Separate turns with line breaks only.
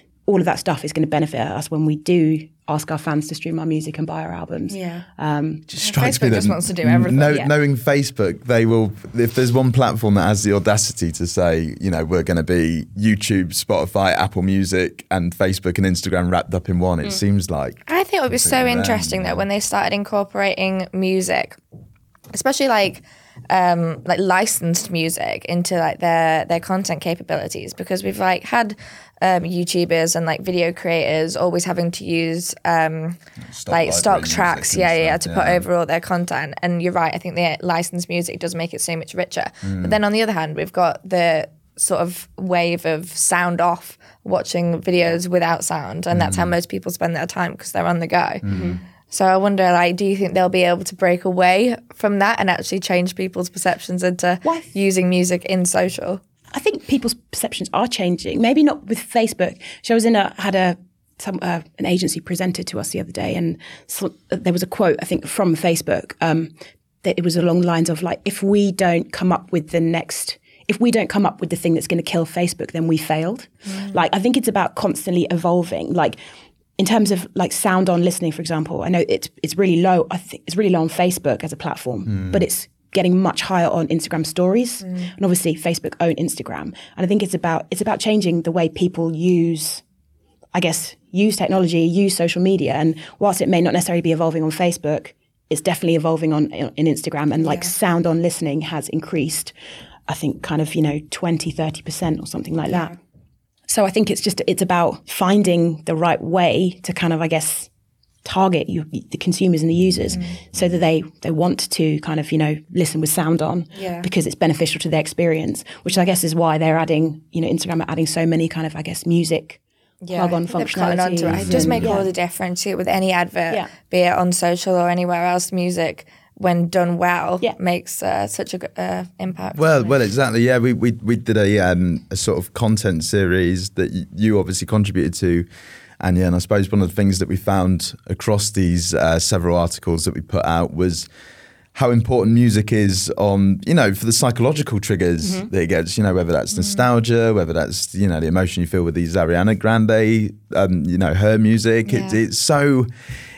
all of that stuff is going to benefit us when we do ask our fans to stream our music and buy our albums.
Yeah.
Um,
just strikes
Facebook
me that
just wants to do everything.
Know,
yeah.
Knowing Facebook, they will. If there's one platform that has the audacity to say, you know, we're going to be YouTube, Spotify, Apple Music, and Facebook and Instagram wrapped up in one, it mm. seems like.
I think it would be so interesting that when they started incorporating music, especially like um, like licensed music into like their their content capabilities because we've like had um, YouTubers and like video creators always having to use um, stock like stock tracks, yeah, yeah, to yeah. put over all their content. And you're right, I think the licensed music does make it so much richer. Mm. But then on the other hand, we've got the sort of wave of sound off watching videos without sound, and mm. that's how mm. most people spend their time because they're on the go. Mm. So I wonder, like, do you think they'll be able to break away from that and actually change people's perceptions into using music in social?
I think people's perceptions are changing. Maybe not with Facebook. So I was in a had a some uh, an agency presented to us the other day, and so, there was a quote I think from Facebook um, that it was along the lines of like, if we don't come up with the next if we don't come up with the thing that's going to kill Facebook, then we failed. Mm. Like, I think it's about constantly evolving. Like, in terms of like sound on listening, for example, I know it's it's really low. I think it's really low on Facebook as a platform, mm. but it's getting much higher on Instagram stories. Mm. And obviously Facebook own Instagram. And I think it's about it's about changing the way people use I guess use technology, use social media. And whilst it may not necessarily be evolving on Facebook, it's definitely evolving on in Instagram and like yeah. sound on listening has increased I think kind of, you know, 20, 30% or something like yeah. that. So I think it's just it's about finding the right way to kind of I guess target you, the consumers and the users mm. so that they they want to kind of you know listen with sound on
yeah.
because it's beneficial to their experience which I guess is why they're adding you know Instagram are adding so many kind of I guess music yeah, plug on functionality.
It. it does make yeah. all the difference with any advert, yeah. be it on social or anywhere else. Music when done well,
Yeah.
makes uh, such a good uh, impact.
Well, well, exactly. Yeah, we we, we did a um, a sort of content series that y- you obviously contributed to, and yeah, and I suppose one of the things that we found across these uh, several articles that we put out was how important music is on you know for the psychological triggers that it gets. You know, whether that's nostalgia, whether that's you know the emotion you feel with these Ariana Grande, um, you know her music. It, it's so